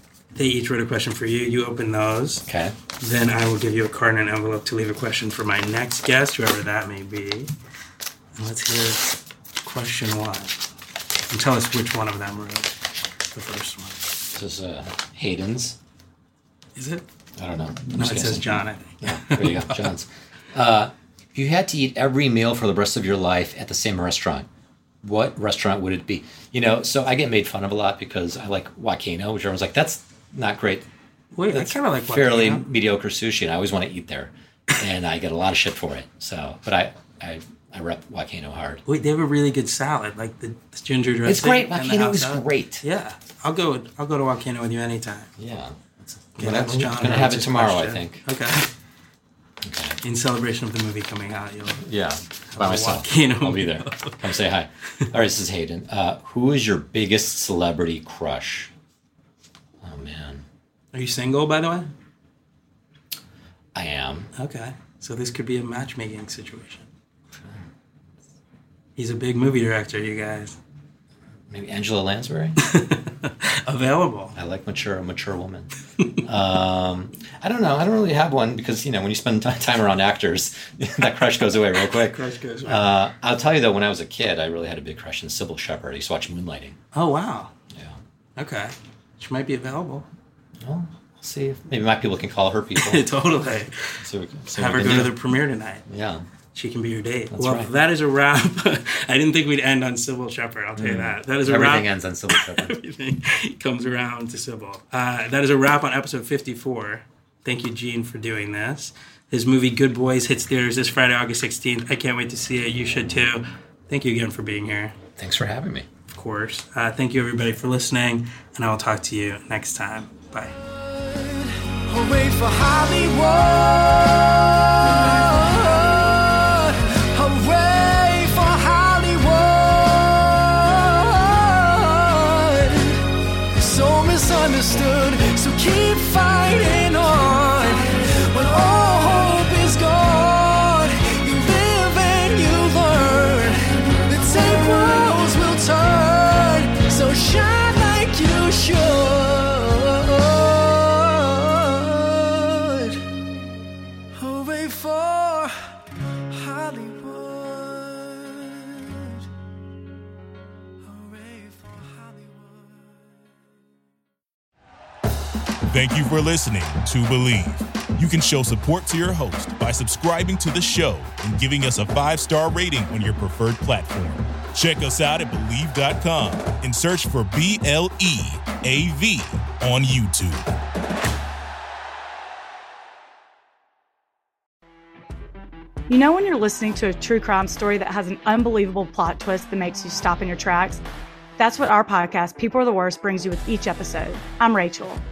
they each wrote a question for you. You open those. Okay. Then I will give you a card and an envelope to leave a question for my next guest, whoever that may be. And let's hear question one. And tell us which one of them wrote the first one. This is uh, Hayden's. Is it? I don't know. I'm No, just it says guessing. John, I think. There you go, John's. Uh, if you had to eat every meal for the rest of your life at the same restaurant, what restaurant would it be? You know, so I get made fun of a lot because I like Wakano, which everyone's like, that's not great. Wait, I That's kind of like fairly Joaquin, huh? mediocre sushi, and I always want to eat there, and I get a lot of shit for it. So, but I I I rep Wakano hard. Wait, they have a really good salad, like the, the ginger dressing. It's great. and the Wakano hot is dog. great. Yeah, I'll go. with- I'll go to Volcano with you anytime. Yeah. It's- Okay, I'm that's gonna, John I'm gonna have it Hurwitz's tomorrow, I question. think. Okay. In celebration of the movie coming out, you'll Yeah, by myself. Wakano. I'll be there. Come say hi. All right, this is Hayden. Uh, who is your biggest celebrity crush? Oh man, Are you single, by the way? I am. Okay. So this could be a matchmaking situation. He's a big movie director, you guys. Maybe Angela Lansbury. Available. I like mature, a mature woman. um, I don't know. I don't really have one because you know when you spend ti- time around actors, that crush goes away real quick. Crush goes away. Uh, I'll tell you though, when I was a kid, I really had a big crush on Sybil Shepherd. I used to watch Moonlighting. Oh wow. Yeah. Okay. She might be available. Well, we'll see. If, maybe my people can call her people. totally. see what we can- see what Have her we can go to do. the premiere tonight. Yeah. She can be your date. well, right. that is a wrap. I didn't think we'd end on Sybil Shepherd. I'll tell you that. That is a Mm. Everything wrap. ends on Sybil Shepherd. Everything comes around to Sybil. Uh, that is a wrap on episode 54. Thank you, Gene, for doing this. His movie Good Boys hits theaters this Friday, August 16th. I can't wait to see it. You should too. Thank you again for being here, Thanks for having me. of course. Uh, thank you, everybody, for listening, and I will talk to you next time. Bye. Or wait for Hollywood. Or wait for Hollywood. So misunderstood. So keep fighting on. When all hope is gone, you live and you learn. The tape rolls will turn. So shine like you should. Hooray for Hollywood. Hooray for Hollywood. Thank you for listening to Believe. You can show support to your host by subscribing to the show and giving us a five star rating on your preferred platform. Check us out at Believe.com and search for B L E A V on YouTube. You know, when you're listening to a true crime story that has an unbelievable plot twist that makes you stop in your tracks, That's what our podcast, People Are the Worst, brings you with each episode. I'm Rachel.